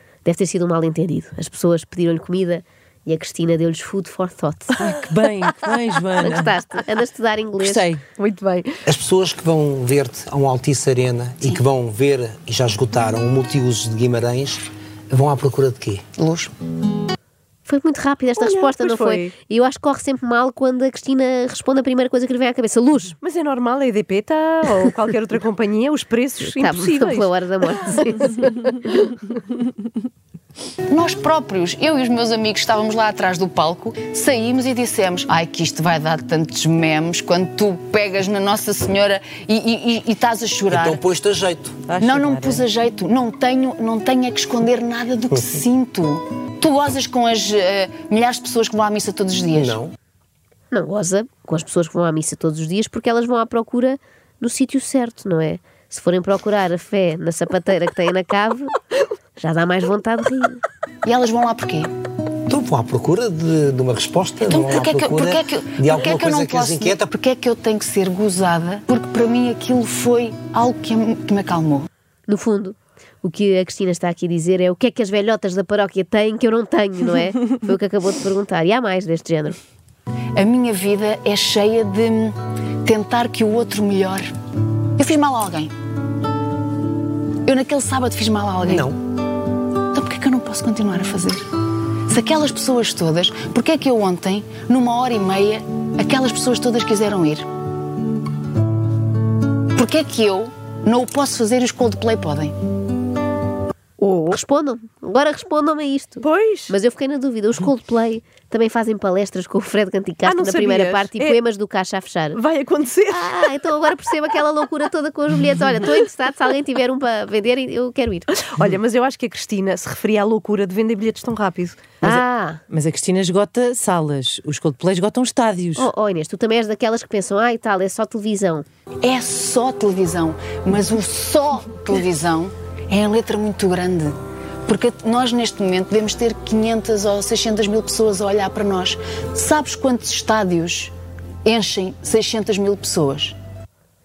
Deve ter sido um mal entendido. As pessoas pediram-lhe comida E a Cristina deu-lhes food for thought. Que bem, que bem, Não Joana. Gostaste? Anda a estudar inglês. Gostei. Muito bem. As pessoas que vão ver-te a um Altice Arena e que vão ver, e já esgotaram, o multiuso de Guimarães, vão à procura de quê? Luz. Foi muito rápida esta Olha, resposta, pois não foi? foi. E eu acho que corre sempre mal quando a Cristina responde a primeira coisa que lhe vem à cabeça: luz. Mas é normal, a EDP está, tá, ou qualquer outra companhia, os preços Tá, impossíveis. pela hora da morte. Sim, sim. Nós próprios, eu e os meus amigos, estávamos lá atrás do palco, saímos e dissemos: Ai, que isto vai dar tantos memes quando tu pegas na Nossa Senhora e, e- e- e estás a chorar. Então pôs-te a é. jeito. não, não pus a jeito, não tenho, não tenho é que esconder nada do que sinto. Tu gozas com as eh, milhares de pessoas que vão à missa todos os dias? Não. Não goza com as pessoas que vão à missa todos os dias porque elas vão à procura no sítio certo, não é? Se forem procurar a fé na sapateira que têm na cave, já dá mais vontade de rir. E elas vão lá porquê? Então vão à procura de, de uma resposta, Então não vão à porquê é que, eu- procura porquê é que, eu- de porquê é alguma que eu coisa não que as posso? inquieta. Porquê é que eu tenho que ser gozada? Porque para mim aquilo foi algo que me- que me acalmou. No fundo, o que a Cristina está aqui a dizer é o que é que as velhotas da paróquia têm que eu não tenho, não é? Foi o que acabou de perguntar. E há mais deste género. A minha vida é cheia de tentar que o outro melhore. Eu fiz mal a alguém. Eu naquele sábado fiz mal a alguém. Não. Então porquê é que eu não posso continuar a fazer? Se aquelas pessoas todas, porquê é que eu ontem, numa hora e meia, aquelas pessoas todas quiseram ir? Porquê é que eu não o posso fazer e os Coldplay podem? Ou, Respondam-me. Agora respondam-me a isto. pois, Mas eu fiquei na dúvida. Os Coldplay também fazem palestras com o Fred Ah, Canticastro não na primeira sabias? parte e É- poemas do caixa a fechar. vai acontecer. Ah, então agora percebo aquela loucura toda com os bilhetes. Olha, estou interessado, se alguém tiver um para vender, eu quero ir. Olha, mas eu acho que a Cristina se referia à loucura de vender bilhetes tão rápido. Ah, Mas a Cristina esgota salas, os Coldplay esgotam estádios. oh, oh, Inês, tu também és daquelas que pensam, ai tal, é só televisão. É só televisão, mas o só televisão é em letra muito grande. Porque nós, neste momento, devemos ter 500 ou 600 mil pessoas a olhar para nós. Sabes quantos estádios enchem 600 mil pessoas?